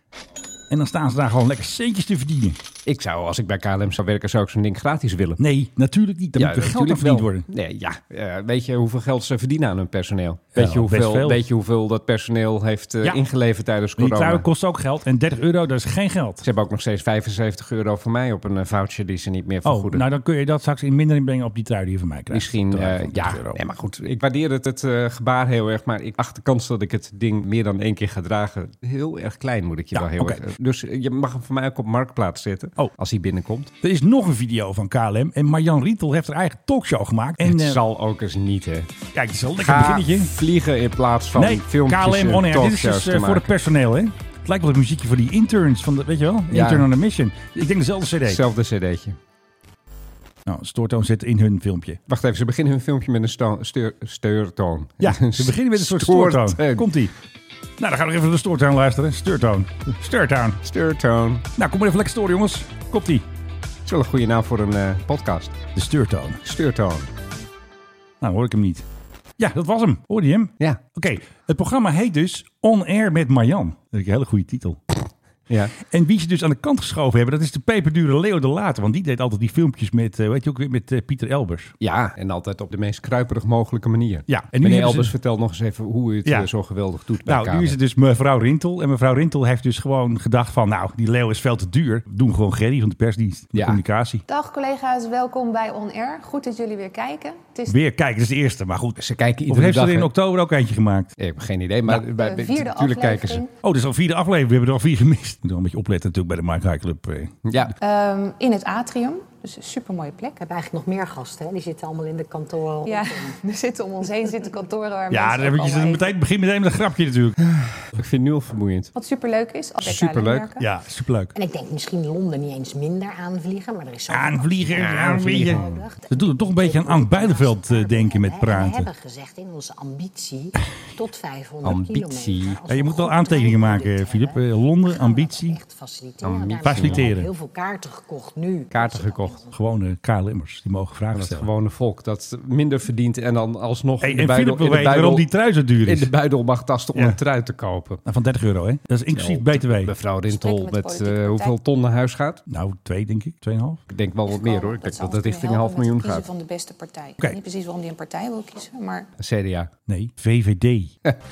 En dan staan ze daar gewoon lekker centjes te verdienen. Ik zou, als ik bij KLM zou werken, zou ik zo'n ding gratis willen. Nee, natuurlijk niet. Daar moet er geld aan natuurlijk verdiend wel. worden. Nee, ja. Eh, weet je hoeveel geld ze verdienen aan hun personeel? Ja, Weet, je best veel. hoeveel, weet je hoeveel dat personeel heeft eh, Ja. ingeleverd tijdens Die corona? trui kost ook geld. En 30 euro, dat is geen geld. Ze hebben ook nog steeds 75 euro voor mij op een eh, voucher die ze niet meer Oh, vergoeden. nou dan kun je dat straks in minder inbrengen op die trui die je van mij krijgt. Misschien, Trui eh, van 30 ja. euro. Nee, maar goed, ik waardeer het, het eh, gebaar heel erg. Maar ik acht de kans dat ik het ding meer dan één keer ga dragen heel erg klein, moet ik je Ja, wel heel oké. erg... Dus eh, je mag hem voor mij ook op Marktplaats zetten, Oh. als hij binnenkomt. Er is nog een video van KLM. En Marjan Rietel heeft haar eigen talkshow gemaakt. En het eh, zal ook eens niet, hè. kijk, het is een lekker Ga beginnetje. vliegen in plaats van Nee, filmpjes KLM en On Air. Dit is talkshows dus eh, te voor het maken. personeel, hè? Het lijkt wel het muziekje voor die interns van de, weet je wel? Ja. Intern on a Mission. Ik denk dezelfde cd. Hetzelfde cd'tje. Nou, stoortoon zit in hun filmpje. Wacht even, ze beginnen hun filmpje met een sto- steur- steurtoon. eh, Ja, ze beginnen met een soort Stoortoon. stoortoon. Komt-ie. Nou, dan gaan we even naar de stoortoon luisteren. Steurtoon. Steurtoon. Steurtoon. Nou, kom maar even lekker storen, jongens. Komt-ie. Dat is wel een goede naam voor een eh, podcast. De steurtoon. Steurtoon. Nou, hoor ik hem niet. Ja, dat was hem. Hoorde je hem? Ja. Oké, het programma heet dus On Air met Marjan. Dat is een hele goede titel. ja. En wie ze dus aan de kant geschoven hebben, dat is de peperdure Leo de Later. Want die deed altijd die filmpjes met, weet je ook weer, met eh, Pieter Elbers. Ja, en altijd op de meest kruiperig mogelijke manier. Ja, en nu en nu hebben ze- Elbers vertelt nog eens even hoe u het Ja. eh, zo geweldig doet bij Nou, nu is het dus mevrouw Rintel. En mevrouw Rintel heeft dus gewoon gedacht van, nou, die Leo is veel te duur. Doen gewoon Gerry van de persdienst, de Ja. communicatie. Dag collega's, welkom bij On Air. Goed dat jullie weer kijken. Het is Weer kijken, dat is de eerste. Maar goed, Ze kijken of iedere heeft ze dag, er in hè? oktober ook eentje gemaakt? Ik heb geen idee, maar bij, de bij- Nou, eh, vierde natuurlijk kijken ze. aflevering. Oh, dat is al vierde aflevering. We hebben er al vier gemist. Moet wel een beetje opletten natuurlijk bij de Mike High Club. eh. Ja, Ehm, in het atrium, dus een supermooie plek. Ik heb eigenlijk nog meer gasten, hè? die zitten allemaal in de kantoren. Ja, er zitten om ons heen zitten kantoren waar Ja, mensen dan heb ik ook je allemaal meteen, begin meteen met een grapje natuurlijk. ik vind het nu al vermoeiend. Wat superleuk is. als wij Superleuk. KLM werken. Ja, superleuk. En ik denk misschien Londen niet eens minder aanvliegen, maar er is zo Aanvliegen, aanvliegen. aanvliegen. Ze doen er toch een beetje aan Ank Bijleveld eh, denken met We praten. hebben gezegd in onze ambitie tot 500 Ambitie. kilometer. als Ja, je we moet wel goed aantekeningen rijden maken, dit Filip. hebben, Eh, Londen, gaan we dat ambitie. echt faciliteren. Ambitie. Daar zijn Faciliteren. al Heel veel kaarten gekocht nu. Kaarten gekocht. Gewone KLM'ers, die mogen vragen Het stellen. gewone volk dat minder verdient en dan alsnog Hey, in de en buidel- Filip wil in de weten waarom buidel- die trui zo duur in is. de buidel mag tasten om Ja. een trui te kopen. Nou, Nou, Van 30 euro, hè? Dat is inclusief BTW. Mevrouw Gesprekken Rintel met met, politieke eh, partijen. hoeveel ton naar huis gaat? Nou, twee, denk ik. Tweeënhalf. Ik denk wel wat meer hoor. Ik denk dat het richting een half miljoen gaat. van de beste partij. Ik Oké. weet niet precies waarom die een partij wil kiezen, maar CDA. Nee, VVD.